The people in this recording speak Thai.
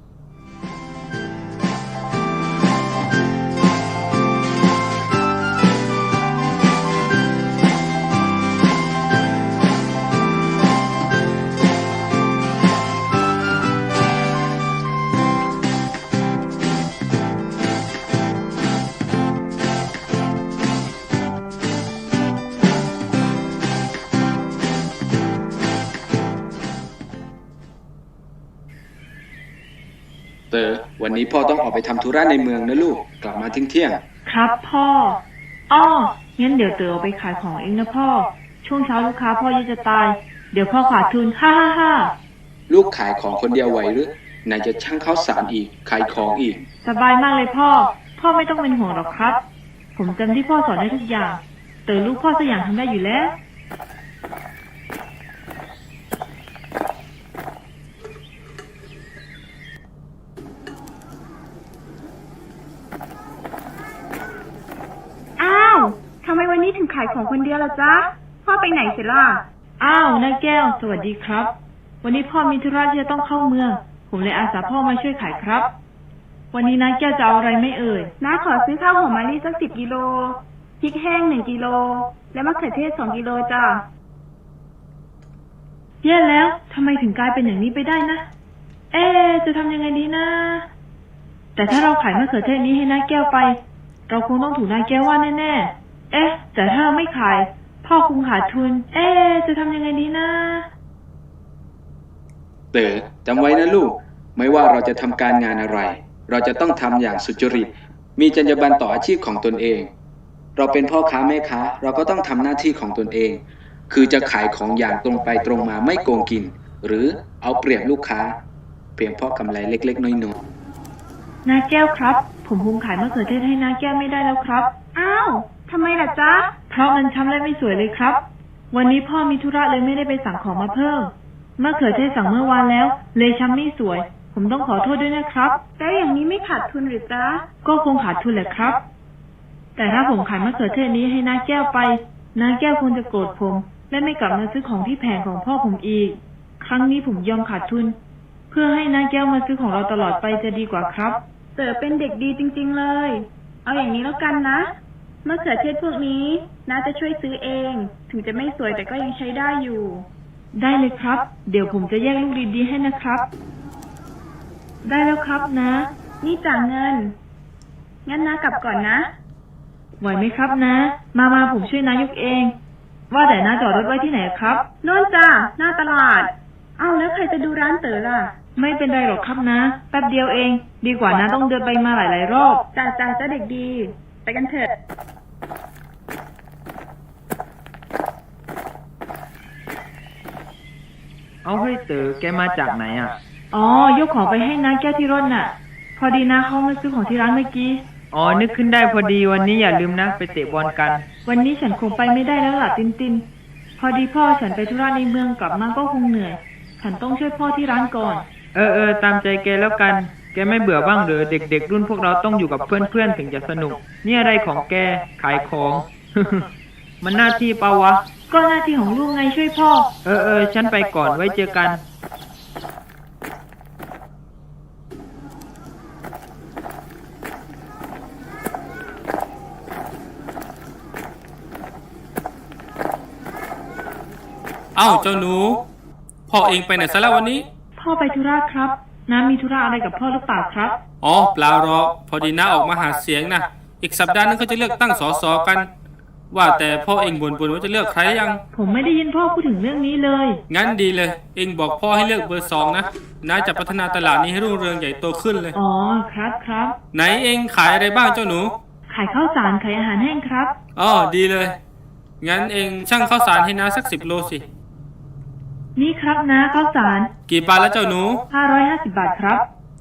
นนี้พ่อต้องออกไปทำธุระในเมืองนะลูก กลับมาทิ้งเที่ยง ครับพ่อ อ้อ งั้นเดี๋ยวเต๋อเอาไปขายของเองนะพ่อ ช่วงเช้าลูกค้าพ่อเยอะจะตาย เดี๋ยวพ่อขาดทุนฮ่าฮ่าฮ่าลูกขายของคนเดียวไหวหรือไหนจะช่างข้าวสารอีก ขายของอีก สบายมากเลยพ่อ พ่อไม่ต้องเป็นห่วงหรอกครับ ผมจำที่พ่อสอนได้ทุกอย่าง เต๋อลูกพ่อสักอย่างทำได้อยู่แล้ว อ้าว ทำไมวั นนี้ถึงขายของคนเดียวล่ะจ๊ะ พ่อไปไหนเสร็จล่ะ อ้าวนายแก้ว สวัสดีครับ วันนี้พ่อมีธุระที่จะต้องเข้าเมือง ผมเลยอาสาพ่อมาช่วยขายครับ วันนี้นายแก้วจะเอาอะไรไม่เอ่ย น้าขอซื้อข้าวหอมมะลิสักสิบกิโล พริกแห้งหนึ่งกิโล และมะเขือเทศสองกิโลจ้ะ แย่แล้วทำไมถึงกลายเป็นอย่างนี้ไปได้นะ เอ๊ะจะทำยังไงดีนะ แต่ถ้าเราขายมะเขือเทศนี้ให้นายแก้วไป เราคงต้องถูกนายแก้วว่าแน่ๆ เอ๊ะ แต่ถ้าเราไม่ขาย พ่อคงขาดทุน เอ๊ะ จะทำยังไงดีนะ เต๋อจำไว้นะลูก ไม่ว่าเราจะทำการงานอะไร เราจะต้องทำอย่างสุจริต มีจรรยาบรรณต่ออาชีพของตนเอง เราเป็นพ่อค้าแม่ค้า เราก็ต้องทำหน้าที่ของตนเอง คือจะขายของอย่างตรงไปตรงมาไม่โกงกิน หรือเอาเปรียบลูกค้า เพียงเพราะกำไรเล็ก ๆ น้อยๆ นาแก้วครับ ผมคงขายมะเขือเทศให้นาแก้วไม่ได้แล้วครับ อ้าว ทำไมล่ะจ๊ะ เพราะมันช้ำและไม่สวยเลยครับ วันนี้พ่อมีธุระเลยไม่ได้ไปสั่งของมาเพิ่มมะเขือเทศสั่งเมื่อวานแล้ว เลยช้ำไม่สวย ผมต้องขอโทษด้วยนะครับ แล้วอย่างนี้ไม่ขาดทุนหรือจ๊ะ ก็คงขาดทุนแหละครับ แต่ถ้าผมขายมะเขือเทศนี้ให้นาแก้วไปนาแก้วคงจะโกรธผม และไม่กลับมาซื้อของที่แผงของพ่อผมอีก ครั้งนี้ผมยอมขาดทุน เพื่อให้นาแก้วมาซื้อของเราตลอดไปจะดีกว่าครับ เต๋อเป็นเด็กดีจริง ๆเลย เอาอย่างนี้แล้วกันนะ มะเขือเทศพวกนี้น้าจะช่วยซื้อเอง ถึงจะไม่สวยแต่ก็ยังใช้ได้อยู่ ได้เลยครับ เดี๋ยวผมจะแยกลูกดีๆให้นะครับ ได้แล้วครับนะ นี่จ่าเงิน งั้นน้ากลับก่อนนะ ไหวไหมครับนะ มามาผมช่วยนายกเอง ว่าแต่นาจอดรถไว้ที่ไหนครับโน่นจ้าหน้าตลาด เอาแล้วใครจะดูร้านเต๋อล่ะ ไม่เป็นไรหรอกครับนะ แป๊บเดียวเอง ดีกว่านะต้องเดินไปมาหลายๆรอบจ่าจ่าจ้าเด็กดี ไปกันเถอะ เอาเฮ้ยเต๋อแกมาจากไหนอะ อ๋อยกของไปให้นาแก้วที่รถน่ะ พอดีนะเขามาซื้อของที่ร้านเมื่อกี้ อ๋อ นึกขึ้นได้พอดีวันนี้อย่าลืมนะไปเตะบอลกัน วันนี้ฉันคงไปไม่ได้แล้วล่ะตินติน พอดีพ่อฉันไปธุระในเมืองกลับมาก็คงเหนื่อย ฉันต้องช่วยพ่อที่ร้านก่อน เออเออตามใจแกแล้วกัน แกไม่เบื่อบ้างเหรอเด็กๆรุ่นพวกเราต้องอยู่กับเพื่อนๆถึงจะสนุก นี่อะไรของแกขายของ มันหน้าที่เปล่าวะ ก็หน้าที่ของลูกไงช่วยพ่อ เออเออฉันไปก่อนไว้เจอกัน เอ้าเจ้าหนู พ่อเองไปไหนซะแล้ววันนี้ พ่อไปธุระครับ น้ามีธุระอะไรกับพ่อหรือเปล่าครับ อ๋อเปล่าหรอกพอดีน้าออกมาหาเสียงนะอีกสัปดาห์นึงเขาจะเลือกตั้งสสกัน ว่าแต่พ่อเองบ่นๆว่าจะเลือกใครยัง ผมไม่ได้ยินพ่อพูดถึงเรื่องนี้เลย งั้นดีเลย เองบอกพ่อให้เลือกเบอร์สองนะน้าจะพัฒนาตลาดนี้ให้รุ่งเรืองใหญ่โตขึ้นเลย อ๋อครับครับไหนเองขายอะไรบ้างเจ้าหนู ขายข้าวสารขายอาหารแห้งครับ อ๋อดีเลย งั้นเองช่างข้าวสารให้น้าสักสิบโลสิ นี่ครับนะข้าวสารกี่บาทแล้วเจ้าหนู 550 บาทครับ